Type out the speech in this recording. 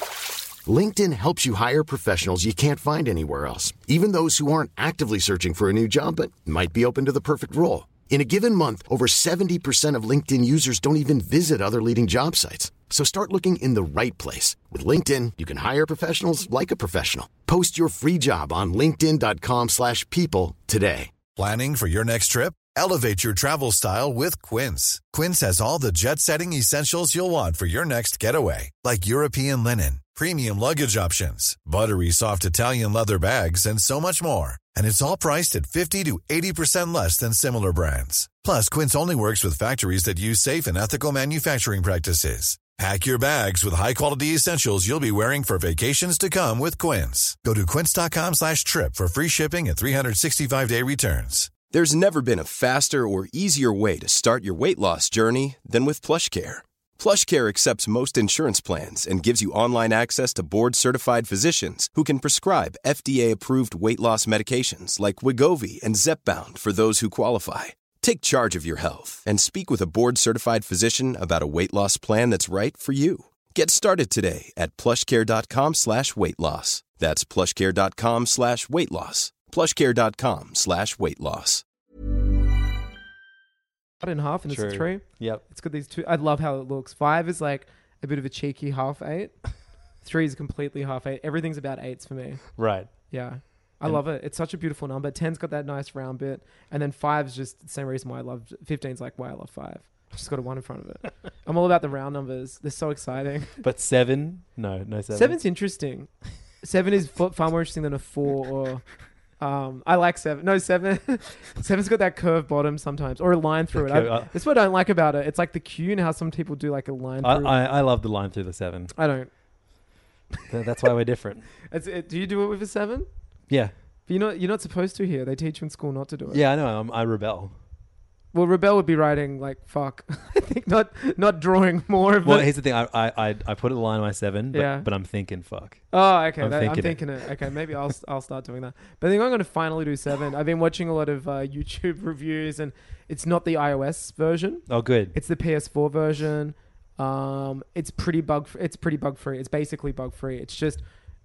LinkedIn helps you hire professionals you can't find anywhere else, even those who aren't actively searching for a new job but might be open to the perfect role. In a given month, over 70% of LinkedIn users don't even visit other leading job sites. So start looking in the right place. With LinkedIn, you can hire professionals like a professional. Post your free job on linkedin.com/people slash people today. Planning for your next trip? Elevate your travel style with Quince. Quince has all the jet setting essentials you'll want for your next getaway, like European linen, premium luggage options, buttery soft Italian leather bags, and so much more. And it's all priced at 50 to 80% less than similar brands. Plus, Quince only works with factories that use safe and ethical manufacturing practices. Pack your bags with high-quality essentials you'll be wearing for vacations to come with Quince. Go to quince.com slash trip for free shipping and 365-day returns. There's never been a faster or easier way to start your weight loss journey than with PlushCare. PlushCare accepts most insurance plans and gives you online access to board-certified physicians who can prescribe FDA-approved weight loss medications like Wigovi and Zepbound for those who qualify. Take charge of your health and speak with a board-certified physician about a weight loss plan that's right for you. Get started today at plushcare.com slash weight loss. That's plushcare.com slash weight loss. Plushcare.com slash weight loss. it in half and it's a tree. Yep. It's got these two. I love how it looks. Five is like a bit of a cheeky half eight. Three is completely half eight. Everything's about eights for me. Right. Yeah. I love it. It's such a beautiful number. Ten's got that nice round bit. And then five's just the same reason why I love 15's like why I love five. It's Just got a one in front of it. I'm all about the round numbers. They're so exciting. But seven? No, no seven. Seven's interesting. Seven is fa- far more interesting than a four or. Um, I like seven. No, seven. seven's got that curved bottom sometimes, or a line through it. curve I, up. that's what I don't like about it. It's like the Q and how some people do like a line I, through. I, I, I love the line through the seven. don't. Th- That's why we're different. It's, it, do you do it with a seven? Yeah. But you're not. You're not supposed to here. They teach you in school not to do it. Yeah, I know. I'm, I rebel. Well, Rebel would be writing like fuck. I think not. Not drawing more of Well, it. here's the thing. I, I, I, I put a line on my seven, but, Yeah. but I'm thinking, fuck. Oh, okay. I'm that- I'm, thinking thinking it. Okay, maybe I'll I'll start doing that. But I think I'm going to finally do seven. I've been watching a lot of uh, YouTube reviews, and it's not the iOS version. Oh, good. It's the PS4 version. Um, it's pretty bug. It's pretty bug free. It's basically bug free. It's just